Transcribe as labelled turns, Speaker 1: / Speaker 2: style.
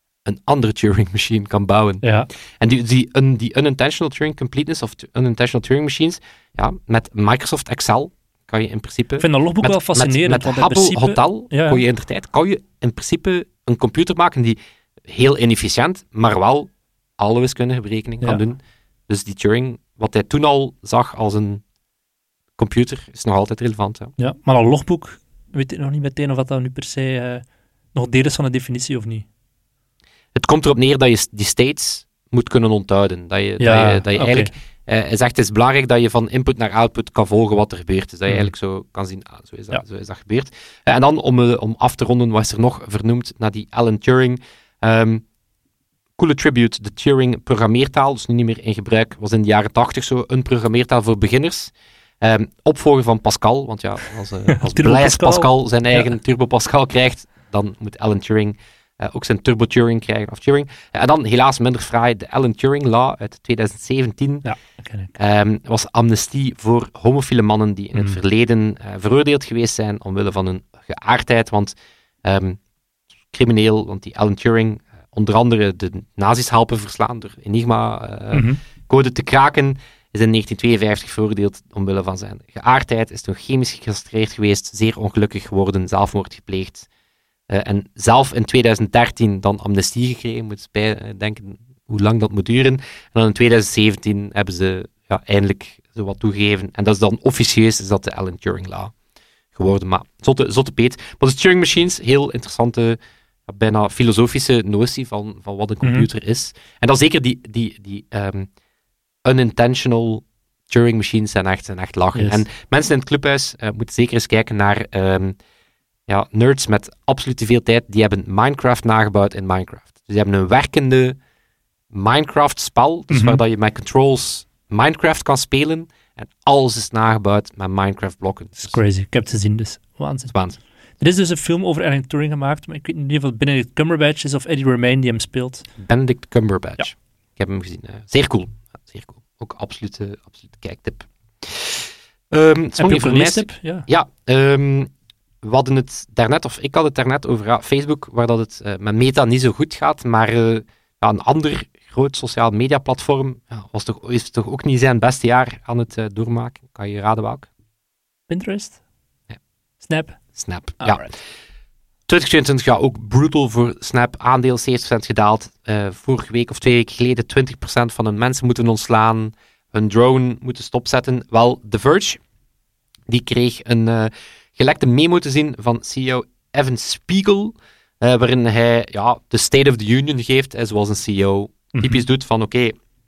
Speaker 1: een andere Turing machine kan bouwen.
Speaker 2: ja.
Speaker 1: En die, die, un, die unintentional Turing completeness of unintentional Turing machines, ja, met Microsoft Excel kan je in principe.
Speaker 2: Ik vind dat logboek wel fascinerend.
Speaker 1: Met, met Hubble
Speaker 2: principe,
Speaker 1: Hotel
Speaker 2: Ja, ja.
Speaker 1: kon je in de tijd kan je in principe een computer maken die heel inefficiënt, maar wel alle wiskundige berekeningen kan
Speaker 2: Ja.
Speaker 1: doen. Dus die Turing, wat hij toen al zag als een computer, is nog altijd relevant. Ja.
Speaker 2: Ja, maar dat logboek, weet je nog niet meteen of dat nu per se eh, nog deel is van de definitie of niet.
Speaker 1: Het komt erop neer dat je die states moet kunnen onthouden. Dat je,
Speaker 2: Ja,
Speaker 1: dat je, dat je
Speaker 2: oké.
Speaker 1: eigenlijk hij zegt het is belangrijk dat je van input naar output kan volgen wat er gebeurt. Dus dat je
Speaker 2: Mhm.
Speaker 1: eigenlijk zo kan zien, ah, zo, is dat,
Speaker 2: Ja.
Speaker 1: zo is dat gebeurd. Eh, en dan om, om af te ronden, was er nog vernoemd naar die Alan Turing. Ehm, coole tribute, de Turing programmeertaal, dus nu niet meer in gebruik, was in de jaren 80 zo een programmeertaal voor beginners. Ehm, opvolger van Pascal, want ja, als, eh, als
Speaker 2: Pascal.
Speaker 1: Pascal zijn eigen
Speaker 2: Ja.
Speaker 1: Turbo Pascal krijgt, dan moet Alan Turing eh, ook zijn Turbo Turing krijgen, of Turing. Eh, en dan helaas minder fraai, de Alan Turing Law uit 2017
Speaker 2: Ja, dat ken ik.
Speaker 1: ehm, was amnestie voor homofiele mannen die in het
Speaker 2: Mm.
Speaker 1: verleden veroordeeld geweest zijn omwille van hun geaardheid. Want ehm, crimineel, want die Alan Turing onder andere de nazi's helpen verslaan door Enigma-code
Speaker 2: Mhm.
Speaker 1: te kraken, is in 1952 veroordeeld omwille van zijn geaardheid, is toen chemisch gecastreerd geweest, zeer ongelukkig geworden, zelfmoord gepleegd. Eh, en zelf in 2013 dan amnestie gekregen, moet bij eh, denken hoe lang dat moet duren. En dan in 2017 hebben ze ja, eindelijk zo wat toegegeven. En dat is dan officieus is dat de Alan Turing Law geworden. Maar zotte, zotte peet. Maar de Turing Machines, heel interessante, bijna filosofische notie van, van wat een
Speaker 2: Mhm.
Speaker 1: computer is. En dan zeker die, die, die ehm, unintentional Turing Machines zijn echt, zijn echt lachen.
Speaker 2: Yes.
Speaker 1: En mensen in het clubhuis eh, moeten zeker eens kijken naar ehm, ja, nerds met absoluut te veel tijd. Die hebben Minecraft nagebouwd in Minecraft. Dus die hebben een werkende Minecraft-spel, dus
Speaker 2: Mhm.
Speaker 1: waar je met controls Minecraft kan spelen. En alles is nagebouwd met Minecraft-blokken.
Speaker 2: Dat is crazy. Ik heb het gezien, dus waanzin.
Speaker 1: Waanzin.
Speaker 2: Er is dus een film over Alan Turing gemaakt, maar ik weet niet of het Benedict Cumberbatch is of Eddie Redmayne die hem speelt.
Speaker 1: Benedict Cumberbatch. Ik heb hem gezien. eh, zeer cool. Zeer cool. Ook absolute, absolute kijktip. Ehm voor mij-
Speaker 2: leestip? Ja.
Speaker 1: Ja, ehm, we hadden het daarnet, of ik had het daarnet over ja, Facebook, waar dat het eh, met Meta niet zo goed gaat, maar eh, ja, een ander groot sociaal media platform ja, was toch, is toch ook niet zijn beste jaar aan het eh, doormaken. Kan je raden welk?
Speaker 2: Pinterest?
Speaker 1: Ja.
Speaker 2: Snap?
Speaker 1: Snap. ja.
Speaker 2: Alright.
Speaker 1: 2022 ja, ook brutal voor Snap. Aandeel 70% gedaald. Eh, vorige week of twee weken geleden 20% van hun mensen moeten ontslaan. Hun drone moeten stopzetten. Wel, The Verge, die kreeg een uh, gelekte memo te zien van CEO Evan Spiegel, uh, waarin hij ja, de State of the Union geeft, zoals een CEO typisch mm -hmm. doet van oké,